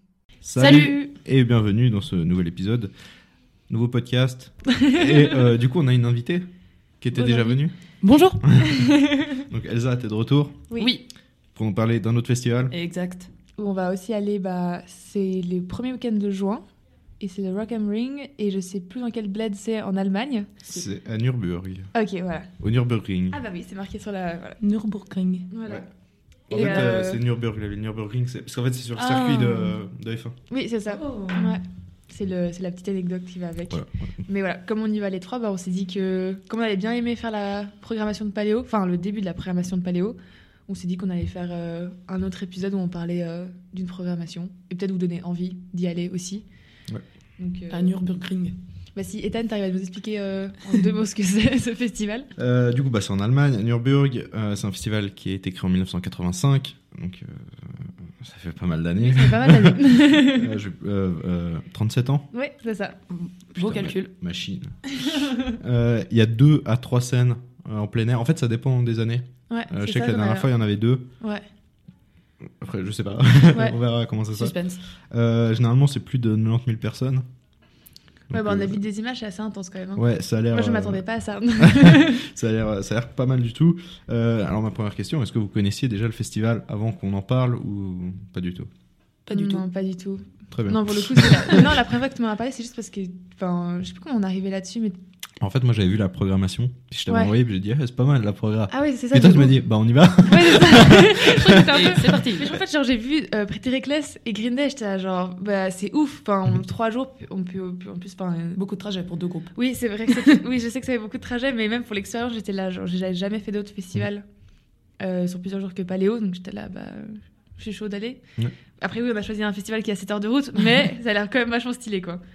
Salut. et bienvenue dans ce nouvel épisode, nouveau podcast. et euh, du coup, on a une invitée qui était Bonne déjà envie. venue. Bonjour. Donc Elsa, t'es de retour Oui. pour nous parler d'un autre festival. exact. Où on va aussi aller, bah, c'est les premiers week-ends de juin et c'est le Rock am Ring et je sais plus dans quel bled c'est en Allemagne. C'est à Nürburgring, Ok, voilà. au Nürburgring. Ah bah oui, c'est marqué sur la. Voilà. Nürburgring. Voilà. Ouais. En et fait, euh, euh, c'est Nürburgring. Le Nürburgring, c'est parce qu'en fait, c'est sur le Ah. circuit de, de F1. Oui, c'est ça. Ouais. C'est le, c'est la petite anecdote qui va avec. Voilà. Mais voilà, comme on y va les trois, bah, on s'est dit que comme on avait bien aimé faire la programmation de Paléo, enfin le début de la programmation de Paléo, on s'est dit qu'on allait faire euh, un autre épisode où on parlait euh, d'une programmation et peut-être vous donner envie d'y aller aussi. Ouais. Donc, euh, À Nürburgring. Bah si, Ethan, t'arrives à nous expliquer euh, en deux mots ce que c'est ce festival Euh, du coup, bah, c'est en Allemagne, à Nürburgring. Euh, c'est un festival qui a été créé en 1985, donc euh, ça fait pas mal d'années. C'est pas mal d'années. Euh, je- euh, euh, 37 ans ouais, c'est ça. Beau Putain, calcul. ma- machine. Euh, Il y a deux à trois scènes euh, en plein air. En fait, ça dépend des années. Ouais, Euh, c'est je ça, sais que la j'en dernière avais- fois, il y en avait deux. Ouais. Après, je sais pas. Ouais. On verra comment ça se passe. Suspense. Euh, généralement, c'est plus de 90 000 personnes. Ouais, Donc, bah, on a euh, vu des images, c'est assez intense quand même. hein. Ouais, ça a l'air. Moi, je euh, m'attendais pas à ça. ça a l'air, ça a l'air pas mal du tout. Euh, alors, ma première question, est-ce que vous connaissiez déjà le festival avant qu'on en parle ou pas du tout Pas du non, tout. pas du tout. Très bien. Non, pour le coup, c'est la... non, la première fois que tu m'en as parlé, c'est juste parce que. Enfin, je sais plus comment on est arrivé là-dessus, mais. En fait, moi, j'avais vu la programmation. Puis je t'avais Ouais. envoyé, puis j'ai dit, Ah, c'est pas mal la programme. Ah oui, c'est ça. Et toi, du tu m'as coup. dit, bah, on y va. Ouais, c'est ça. Je crois que c'était un Et peu- C'est parti. Mais je- en fait, genre, j'ai vu euh, Pretty Reckless et Green Day, j'étais là, genre, bah, c'est ouf. Enfin, en Mhm. trois jours, on peut, en plus, par Beaucoup de trajets pour deux groupes. Oui, c'est vrai que c'était- oui, je sais que ça avait beaucoup de trajets, mais même pour l'expérience, j'étais là, genre, j'avais jamais fait d'autres festivals euh, sur plusieurs jours que Paléo, donc j'étais là, bah, je suis chaud d'aller. Ouais. Après, oui, on a choisi un festival qui a 7 heures de route, mais ça a l'air quand même vachement stylé, quoi.